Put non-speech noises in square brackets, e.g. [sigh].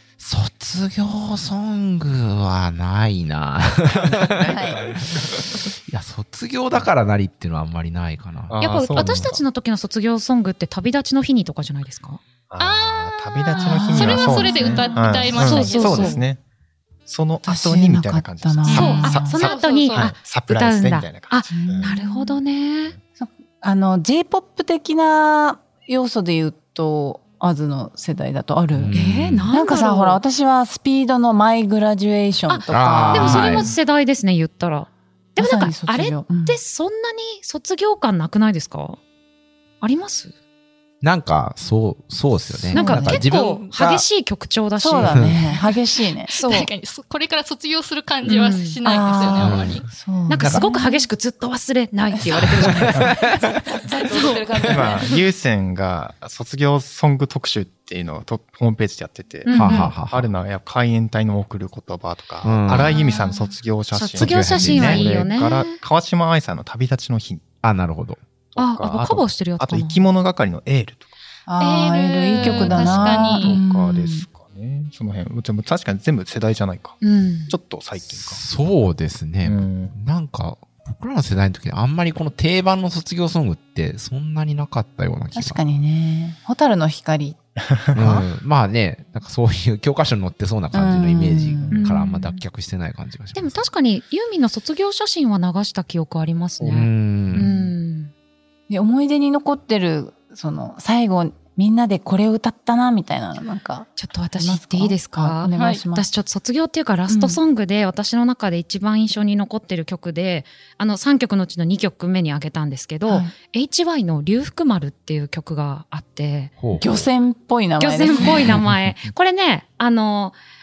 卒業ソングはないな。 [laughs] いいや、卒業だからなりっていうのはあんまりないかな。あーやっぱそうなんだ私たちの時の卒業ソングって旅立ちの日にとかじゃないですかあー旅立ちの日にそれはそでれすでね歌,、歌いましたうけんどそうそうですね。その後にみたいな感じでした。私知そう。らなかったなあ、さそさの後に、そうそうそうはいあ、サプライズでみたいな感じ。うんなるほどね。あの J-POP 的な要素で言うとアズの世代だとある、うんえー、なんだろうなんかさほら私はスピードのマイグラジュエーションとあかでもそれはもい世代ですね、言ったら。でもなんか、あれっってそんなに卒業感なくないですかありますなんか、そう、そうですよね。なんか自結構分が激しい曲調だし。そうだね激しいねそう確かにそこれから卒業する感じはしないんですよね、うんあまり。そうなんかすごく激しくずっと忘れないって言われてるじゃないですか。今、優先が卒業ソング特集っていうのをとホームページでやってて、うんははははあるのはやっぱ海援隊の贈る言葉とか、うん荒井由実さんの卒業写真。卒業写真はいいよねそれから、川島愛さんの旅立ちの日とあ、なるほど。か。あ、あとカバーしてるやつかあと、な。生き物係のエールとかあーエールいい曲だな確かにとかですかね。その辺。でも確かに全部世代じゃないか。うんち。ょっと最近か。そうですね。うんなんか、僕らの世代の時にあんまりこの定番の卒業ソングってそんなになかったような気が確かにね蛍の光うん、まあね、なんかそういう教科書に載ってそうな感じのイメージからあんうまん脱却してない感じがします。でも確かにユーミンの卒業写真は流した記憶ありますう。ね。うんん。で思い出に残ってるその最後みんなでこれを歌ったなみたいなのなんかちょっと私言っていいですあおか願いします私ちょっと卒業っていうかラストソングで私の中で一番印象に残ってる曲で、あの3曲のうちの2曲目に挙げたんですけど、はい HY の「龍福丸」っていう曲があってほう漁船っぽい名漁前です船ねっぽい名前 [laughs] これねあの